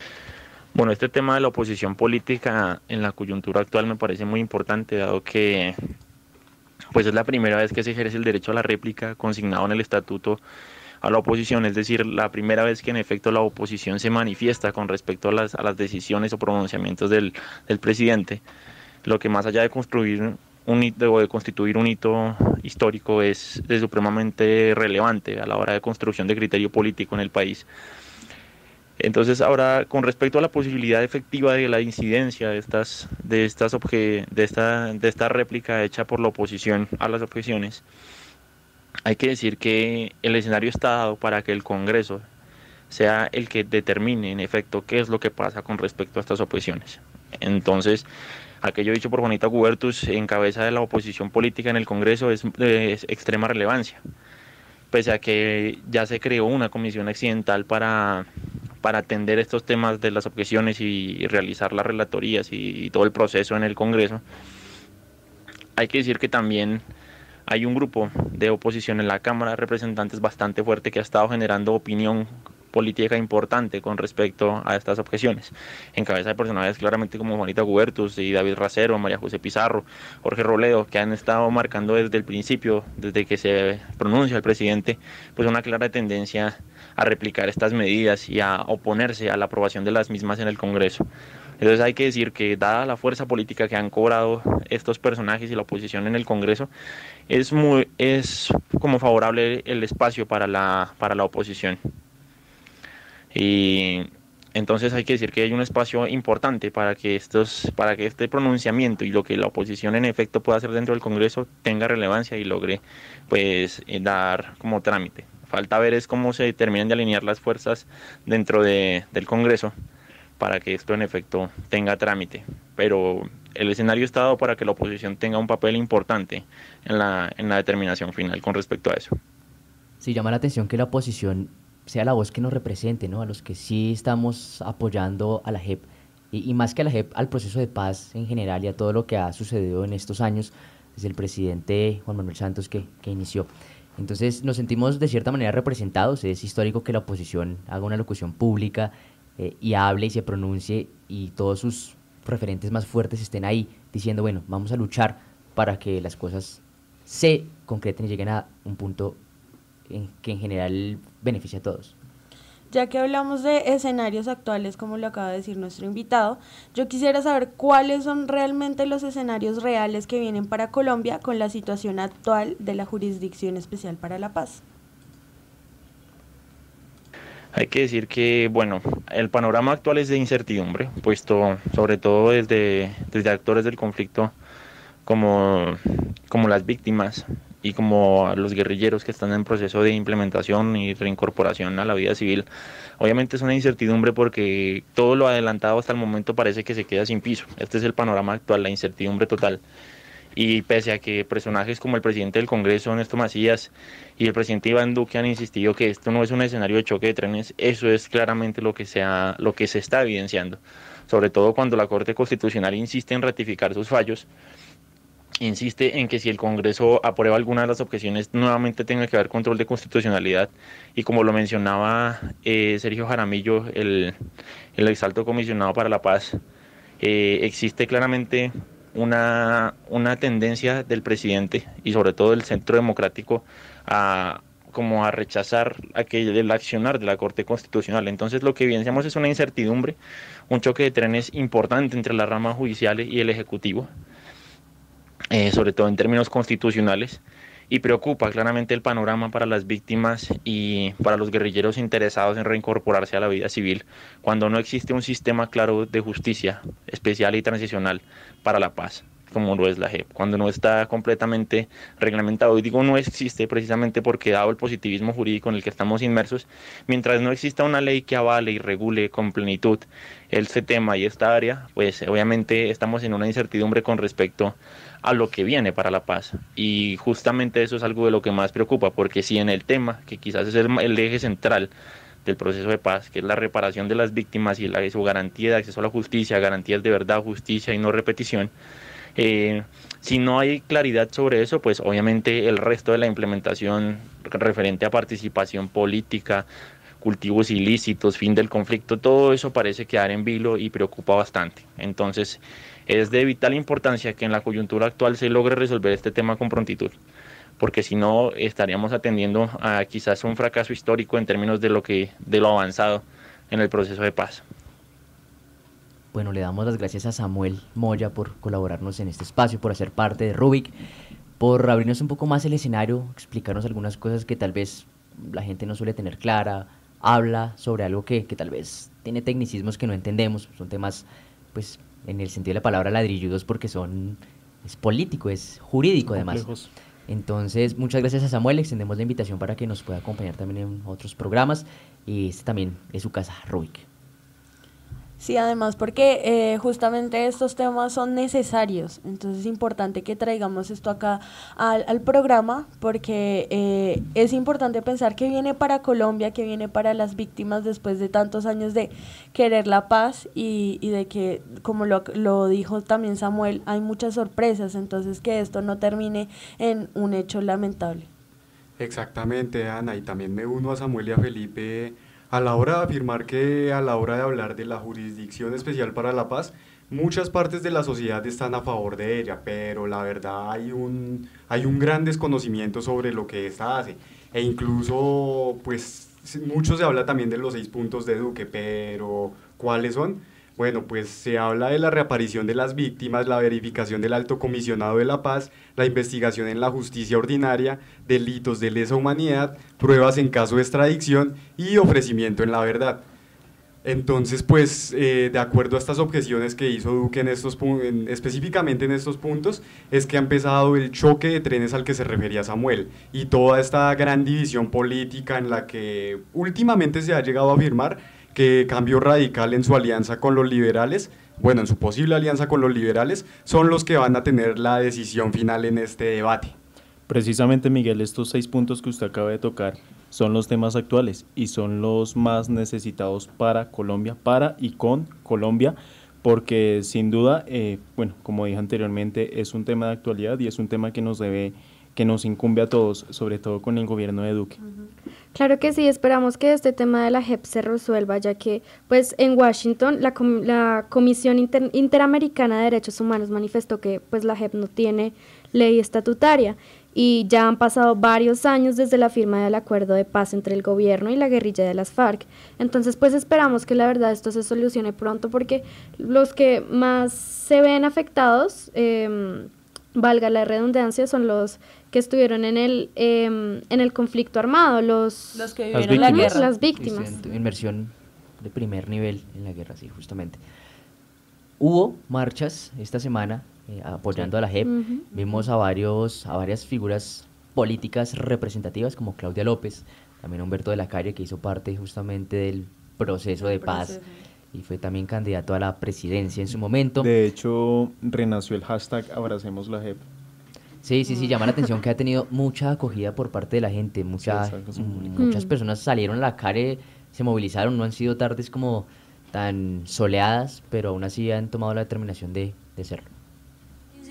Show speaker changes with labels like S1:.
S1: Bueno, este tema de la oposición política en la coyuntura actual me parece muy importante, dado que pues es la primera vez que se ejerce el derecho a la réplica consignado en el estatuto a la oposición, es decir, la primera vez que en efecto la oposición se manifiesta con respecto a las, a las decisiones o pronunciamientos del, del presidente, lo que más allá de construir un hito o de constituir un hito histórico es, supremamente relevante a la hora de construcción de criterio político en el país. Entonces, ahora, con respecto a la posibilidad efectiva de la incidencia de estas, de estas de esta, de esta réplica hecha por la oposición a las objeciones, hay que decir que el escenario está dado para que el Congreso sea el que determine en efecto qué es lo que pasa con respecto a estas objeciones. Entonces, aquello dicho por Juanita Gubertus en cabeza de la oposición política en el Congreso es de extrema relevancia, pese a que ya se creó una comisión accidental para, para atender estos temas de las objeciones y, realizar las relatorías y todo el proceso en el Congreso. Hay que decir que también hay un grupo de oposición en la Cámara de Representantes bastante fuerte que ha estado generando opinión política importante con respecto a estas objeciones, en cabeza de personajes claramente como Juanita Gubertus y David Racero, María José Pizarro, Jorge Robledo, que han estado marcando desde el principio, desde que se pronuncia el presidente, pues una clara tendencia a replicar estas medidas y a oponerse a la aprobación de las mismas en el Congreso. Entonces hay que decir que dada la fuerza política que han cobrado estos personajes y la oposición en el Congreso, es muy es como favorable el espacio para la para la oposición. Y entonces hay que decir que hay un espacio importante para que estos para que este pronunciamiento y lo que la oposición en efecto pueda hacer dentro del Congreso tenga relevancia y logre pues eh, dar como trámite. Falta ver es cómo se terminan de alinear las fuerzas dentro de, del Congreso para que esto en efecto tenga trámite. Pero el escenario está dado para que la oposición tenga un papel importante en la, en la determinación final con respecto a eso.
S2: Sí, llama la atención que la oposición sea la voz que nos represente, ¿no? A los que sí estamos apoyando a la JEP y, y, más que a la JEP, al proceso de paz en general y a todo lo que ha sucedido en estos años desde el presidente Juan Manuel Santos que, que inició. Entonces nos sentimos de cierta manera representados, es histórico que la oposición haga una locución pública eh, y hable y se pronuncie y todos sus referentes más fuertes estén ahí diciendo, bueno, vamos a luchar para que las cosas se concreten y lleguen a un punto en que en general beneficie a todos.
S3: Ya que hablamos de escenarios actuales, como lo acaba de decir nuestro invitado, yo quisiera saber cuáles son realmente los escenarios reales que vienen para Colombia con la situación actual de la Jurisdicción Especial para la Paz.
S1: Hay que decir que, bueno, el panorama actual es de incertidumbre, puesto sobre todo desde, desde actores del conflicto como, como las víctimas y como los guerrilleros que están en proceso de implementación y reincorporación a la vida civil. Obviamente es una incertidumbre porque todo lo adelantado hasta el momento parece que se queda sin piso. Este es el panorama actual, la incertidumbre total y pese a que personajes como el presidente del Congreso, Néstor Macías, y el presidente Iván Duque han insistido que esto no es un escenario de choque de trenes, eso es claramente lo que se, ha, lo que se está evidenciando, sobre todo cuando la Corte Constitucional insiste en ratificar sus fallos, insiste en que si el Congreso aprueba alguna de las objeciones nuevamente tenga que haber control de constitucionalidad. Y como lo mencionaba eh, Sergio Jaramillo, el, el exalto comisionado para la paz, eh, existe claramente una, una tendencia del presidente y sobre todo del centro democrático a como a rechazar aquel, el accionar de la Corte Constitucional. Entonces lo que evidenciamos es una incertidumbre, un choque de trenes importante entre la rama judicial y el Ejecutivo, eh, sobre todo en términos constitucionales, y preocupa claramente el panorama para las víctimas y para los guerrilleros interesados en reincorporarse a la vida civil cuando no existe un sistema claro de justicia especial y transicional para la paz como lo es la JEP, cuando no está completamente reglamentado. Y digo no existe precisamente porque dado el positivismo jurídico en el que estamos inmersos, mientras no exista una ley que avale y regule con plenitud este tema y esta área, pues obviamente estamos en una incertidumbre con respecto lo que viene para la paz. Y justamente eso es algo de lo que más preocupa, porque si en el tema, que quizás es el, eje central del proceso de paz, que es la reparación de las víctimas y la, su garantía de acceso a la justicia, garantías de verdad, justicia y no repetición, eh, si no hay claridad sobre eso, pues obviamente el resto de la implementación referente a participación política, cultivos ilícitos, fin del conflicto, todo eso parece quedar en vilo y preocupa bastante. Entonces, es de vital importancia que en la coyuntura actual se logre resolver este tema con prontitud, porque si no estaríamos atendiendo a quizás un fracaso histórico en términos de lo que de lo avanzado en el proceso de paz.
S2: Bueno, le damos las gracias a Samuel Moya por colaborarnos en este espacio, por hacer parte de Rubik, por abrirnos un poco más el escenario, explicarnos algunas cosas que tal vez la gente no suele tener clara, habla sobre algo que, que tal vez tiene tecnicismos que no entendemos, son temas pues en el sentido de la palabra ladrilludos porque son es político, es jurídico además. Entonces, muchas gracias a Samuel, extendemos la invitación para que nos pueda acompañar también en otros programas y este también es su casa, Rubik.
S3: Sí, además porque eh, justamente estos temas son necesarios, entonces es importante que traigamos esto acá al, al programa porque eh, es importante pensar que viene para Colombia, que viene para las víctimas después de tantos años de querer la paz y, y de que, como lo, lo dijo también Samuel, hay muchas sorpresas, entonces que esto no termine en un hecho lamentable.
S4: Exactamente, Ana, y también me uno a Samuel y a Felipe a la hora de afirmar que a la hora de hablar de la Jurisdicción Especial para la Paz, muchas partes de la sociedad están a favor de ella, pero la verdad hay un, hay un gran desconocimiento sobre lo que esta hace. E incluso, pues, mucho se habla también de los seis puntos de Duque, pero ¿cuáles son? Bueno, pues se habla de la reaparición de las víctimas, la verificación del alto comisionado de la paz, la investigación en la justicia ordinaria, delitos de lesa humanidad, pruebas en caso de extradición y ofrecimiento en la verdad. Entonces, pues, eh, de acuerdo a estas objeciones que hizo Duque en estos en, específicamente en estos puntos, es que ha empezado el choque de trenes al que se refería Samuel y toda esta gran división política en la que últimamente se ha llegado a afirmar que Cambio Radical en su alianza con los liberales, bueno, en su posible alianza con los liberales, son los que van a tener la decisión final en este debate.
S5: Precisamente, Miguel, estos seis puntos que usted acaba de tocar son los temas actuales y son los más necesitados para Colombia, para y con Colombia, porque sin duda, eh, bueno, como dije anteriormente, es un tema de actualidad y es un tema que nos debe, que nos incumbe a todos, sobre todo con el gobierno de Duque.
S6: Claro que sí, esperamos que este tema de la JEP se resuelva, ya que pues en Washington la, la Comisión Interamericana de Derechos Humanos manifestó que pues la JEP no tiene ley estatutaria y ya han pasado varios años desde la firma del acuerdo de paz entre el gobierno y la guerrilla de las FARC. Entonces, pues esperamos que la verdad esto se solucione pronto porque los que más se ven afectados, eh, valga la redundancia, son los que estuvieron en el em, en el conflicto armado, los,
S3: los que vivieron la guerra,
S6: las víctimas.
S2: inversión de primer nivel en la guerra, sí, justamente. Hubo marchas esta semana eh, apoyando a la JEP. Vimos a varios a varias figuras políticas representativas como Claudia López, también Humberto de la Calle que hizo parte justamente del proceso de paz y fue también candidato a la presidencia en su momento.
S5: De hecho, renació el hashtag Abracemos la JEP.
S2: Sí, sí, sí, llama la atención que ha tenido mucha acogida por parte de la gente. Mucha, mm, muchas personas salieron a la calle, se movilizaron, no han sido tardes como tan soleadas, pero aún así han tomado la determinación de, de serlo.